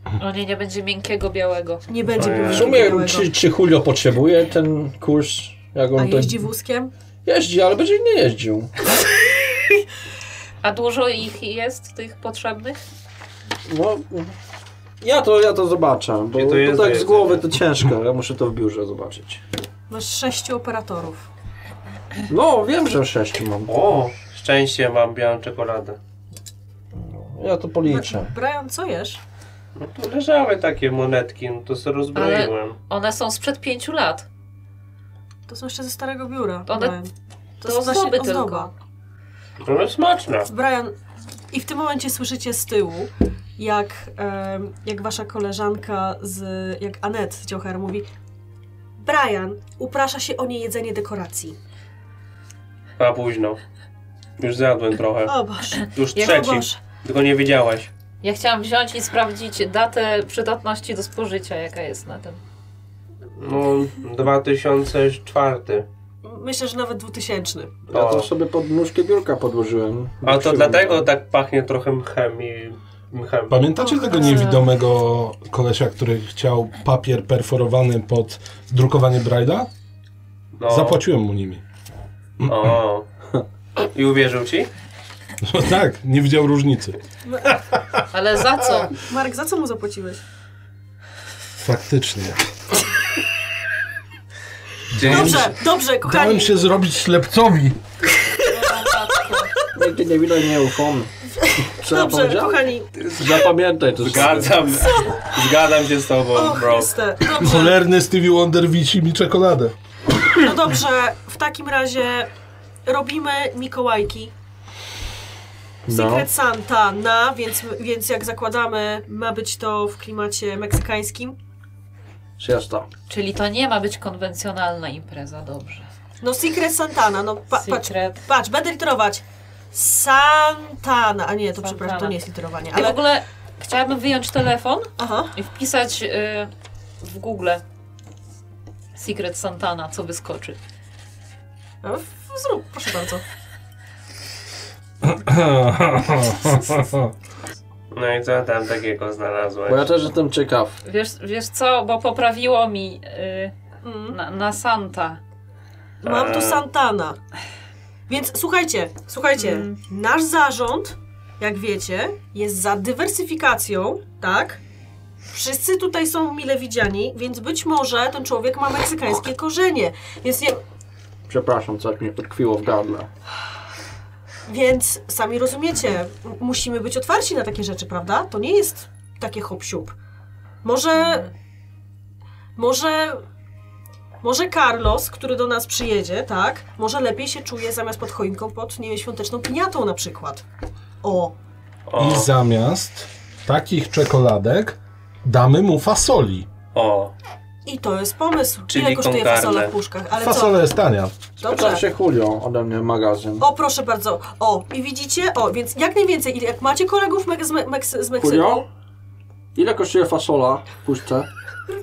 O nie, nie będzie miękkiego, białego. Nie będzie W W białego, sumie, białego. czy, czy Julio potrzebuje ten kurs? Jak on A to... jeździ wózkiem? Jeździ, ale będzie nie jeździł. A dużo ich jest, tych potrzebnych? No, ja to, ja to zobaczę, bo Gdzie to to, jest tak z wiedza? głowy to ciężko. Ja muszę to w biurze zobaczyć. Masz sześciu operatorów. No, wiem, że sześć mam. O, szczęście mam białą czekoladę. Ja to policzę. Brian, co jesz? No tu leżały takie monetki, no to sobie rozbroiłem. One są sprzed pięciu lat. To są jeszcze ze starego biura. One- Brian. to jest właśnie ozdoby ozdoba. tylko. No ale smaczne. Brian, i w tym momencie słyszycie z tyłu, jak, em, jak wasza koleżanka z, jak Anet z Ciocher mówi Brian, uprasza się o niejedzenie dekoracji. A późno. Już zjadłem trochę. O Boże, Już Jak o trzeci, Boże. tylko nie wiedziałaś. Ja chciałam wziąć i sprawdzić datę przydatności do spożycia, jaka jest na tym. No, 2004. Myślę, że nawet dwutysięczny. Ja O. to sobie pod nóżkę biurka podłożyłem. A to Przyjemnie. dlatego tak pachnie trochę mchem i mchem. Pamiętacie tego niewidomego kolesia, który chciał papier perforowany pod drukowanie Braille'a? No. Zapłaciłem mu nimi. O. I uwierzył ci? No tak, nie widział różnicy. Ale za co? Marek, za co mu zapłaciłeś? Faktycznie. Dobrze, dobrze, kochani. Dałem się zrobić ślepcowi. Nigdy nie widać, nie ufam. Co ja Dobrze, powiedziałem? kochani. Zapamiętaj to sobie. Zgadzam, zgadzam się z tobą, O bro. Chryste. Dobrze, Cholerny Stevie Wonder wisi mi czekoladę. no dobrze, w takim razie robimy Mikołajki. No. Secret Santa na, więc, więc jak zakładamy, ma być to w klimacie meksykańskim. Siesta. Czyli to nie ma być konwencjonalna impreza, dobrze. No Secret Santana, no pa, patrz, Secret. patrz, będę literować. Santana, a nie, to Santana. przepraszam, to nie jest literowanie, Ale w ale... ogóle chciałabym wyjąć telefon Aha, i wpisać y, w Google Secret Santana, co wyskoczy. E, w- Zrób, proszę bardzo. No i co tam takiego znalazłeś? Bo ja też jestem ciekaw. Wiesz, wiesz co, bo poprawiło mi y, Mm. na, na Santa. Mam tu Santana. Więc słuchajcie, słuchajcie, Mm. nasz zarząd, jak wiecie, jest za dywersyfikacją, tak? Wszyscy tutaj są mile widziani, więc być może ten człowiek ma meksykańskie korzenie. Więc, nie, Przepraszam, coś mnie utkwiło w gardle. więc sami rozumiecie, m- musimy być otwarci na takie rzeczy, prawda? To nie jest takie hop-siup. Może. Może. Może Carlos, który do nas przyjedzie, tak? Może lepiej się czuje zamiast pod choinką pod nie wiem, świąteczną piniatą na przykład. O, O, I zamiast takich czekoladek damy mu fasoli. o. i to jest pomysł. Czyli Ile kosztuje konkarne. fasola w puszkach? Ale Fasole jest tania. co? Dobrze. Pytam się Julio ode mnie magazyn. O, proszę bardzo. O, i widzicie? O, więc jak najwięcej, ile- jak macie kolegów Mek- z, Me- Meksy- z Meksyku, Julio? Ile kosztuje fasola w puszce?